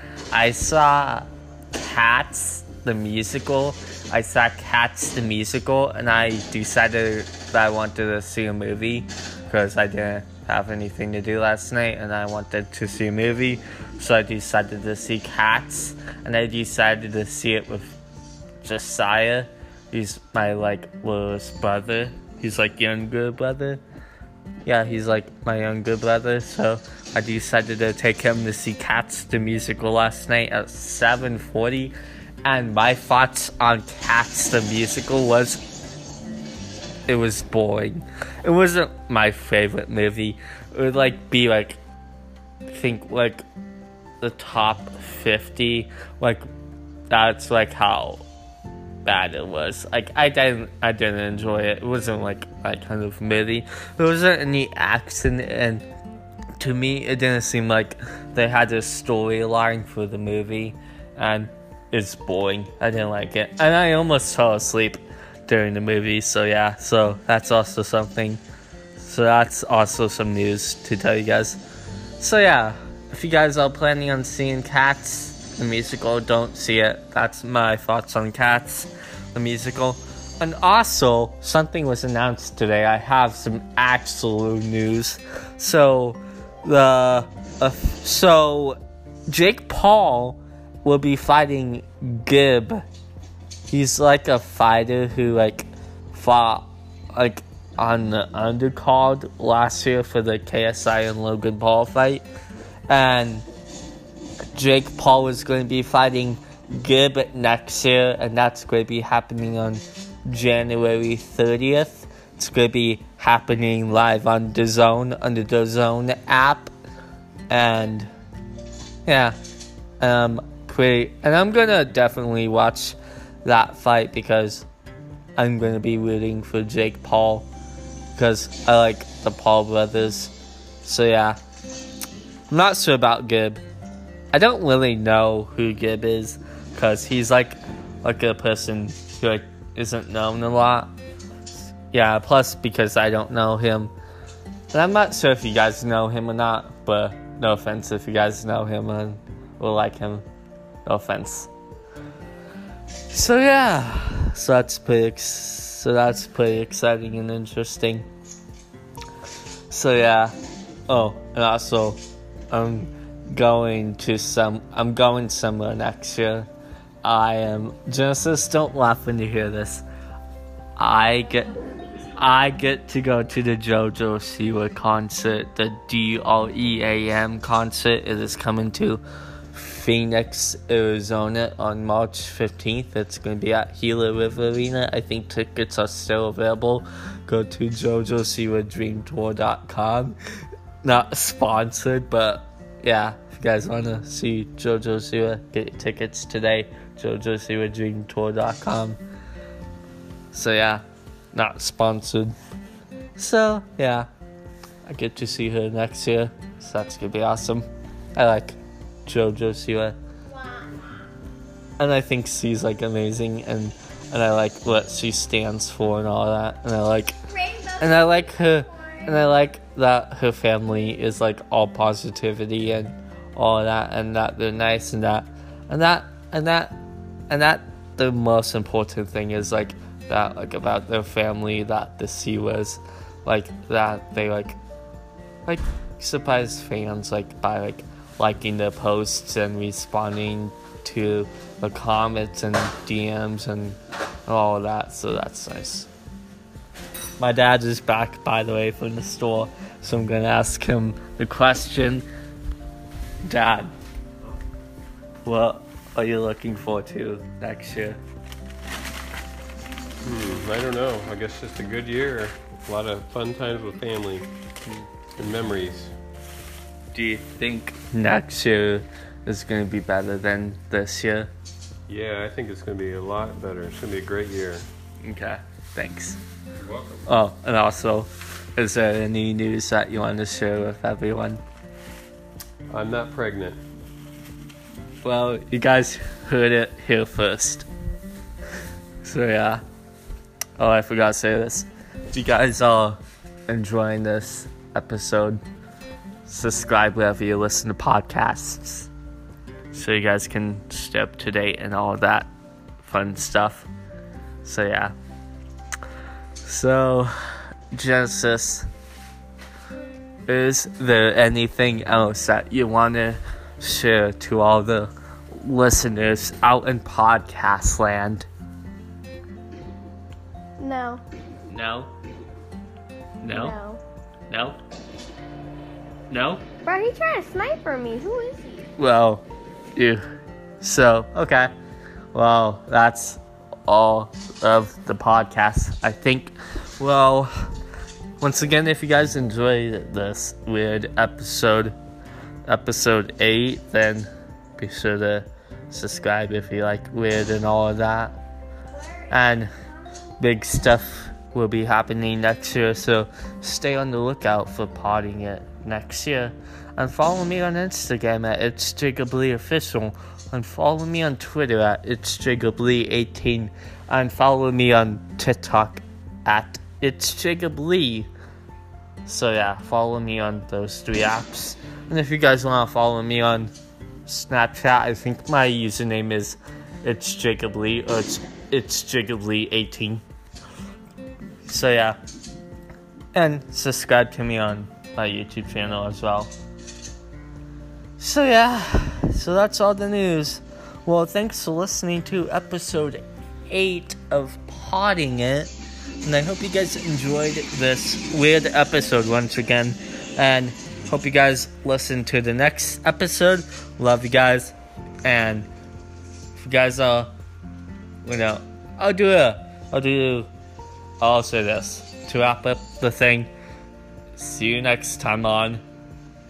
I saw Cats, the musical. I saw Cats, the musical, and I decided that I wanted to see a movie because I didn't have anything to do last night and I wanted to see a movie. So I decided to see Cats, and I decided to see it with Josiah. He's my like littlest brother. He's like younger brother. Yeah, he's like my younger brother. So I decided to take him to see Cats the musical last night at 7:40. And my thoughts on Cats the musical was it was boring. It wasn't my favorite movie. It would like be like think like the top 50 like that's like how bad it was. Like i didn't i didn't enjoy it. It wasn't like my kind of movie. There wasn't any action and to me it didn't seem like they had a storyline for the movie. And it's boring. I didn't like it. And i almost fell asleep during the movie so yeah so that's also something so that's also some news to tell you guys so yeah if you guys are planning on seeing Cats, the musical, don't see it. That's my thoughts on Cats, the musical. And also, something was announced today. I have some actual news. So, the uh, so Jake Paul will be fighting Gib. He's like a fighter who like fought like on the undercard last year for the KSI and Logan Paul fight and Jake Paul is going to be fighting Gib next year, and that's going to be happening on January 30th. It's going to be happening live on DAZN under DAZN app, and yeah, um, pretty. And I'm gonna definitely watch that fight because I'm gonna be rooting for Jake Paul because I like the Paul brothers. So yeah. I'm not sure about Gib. I don't really know who Gib is because he's like like a person who like isn't known a lot. Yeah, plus because I don't know him. And I'm not sure if you guys know him or not, but No offense if you guys know him and will like him. No offense. So yeah, so that's pretty. Ex- so that's pretty exciting and interesting. So yeah. Oh, and also, I'm going to some. I'm going somewhere next year. I am Genesis. Don't laugh when you hear this. I get. I get to go to the JoJo Siwa concert, the D R E A M concert. It is coming to Phoenix, Arizona on March 15th. It's going to be at Gila River Arena. I think tickets are still available. Go to JoJoSiwaDreamTour.com. Not sponsored, but yeah, if you guys want to see JoJo Siwa, get tickets today. JoJoSiwaDreamTour.com. So yeah, not sponsored. So yeah, I get to see her next year. So that's gonna be awesome. I like JoJo Siwa. And I think she's like amazing and and I like what she stands for and all that. And I like and I like her and I like that her family is like all positivity and all that and that they're nice and that and that and that and that the most important thing is like that like about their family that the Siwas like that they like like surprise fans like by like liking the posts and responding to the comments and DMs and all that so that's nice. My dad is back by the way from the store so I'm gonna ask him the question Dad what are you looking forward to next year? Hmm, I don't know. I guess just a good year. A lot of fun times with family and memories. Do you think next year is going to be better than this year? Yeah, I think it's going to be a lot better. It's going to be a great year. Okay, thanks. You're welcome. Oh, and also, is there any news that you want to share with everyone? I'm not pregnant. Well, you guys heard it here first. So, yeah. Oh, I forgot to say this. If you guys are enjoying this episode, subscribe wherever you listen to podcasts so you guys can stay up to date and all of that fun stuff. So, yeah. So, Genesis, is there anything else that you want to share to all the listeners out in podcast land? No. No? No? No. No? No? Bro, he trying to sniper me. Who is he? Well, you. So, okay. Well, that's all of the podcast. I think, well, once again, if you guys enjoyed this weird episode, episode 8, then be sure to subscribe if you like weird and all of that. And big stuff will be happening next year, so stay on the lookout for potting it next year. And follow me on Instagram at it's Jacob Lee official, and follow me on Twitter at it's Jacob Lee 18, and follow me on TikTok at it's Jacob Lee. So yeah, follow me on those three apps. And if you guys want to follow me on Snapchat, I think my username is it's Jacob Lee or it's it's Jacob Lee 18. So yeah. And subscribe to me on my YouTube channel as well. So yeah, so that's all the news. Well, thanks for listening to episode 8 of Potting It. And I hope you guys enjoyed this weird episode once again. And hope you guys listen to the next episode. Love you guys. And if you guys are, you know, I'll do it. I'll do, I'll say this. To wrap up the thing, see you next time on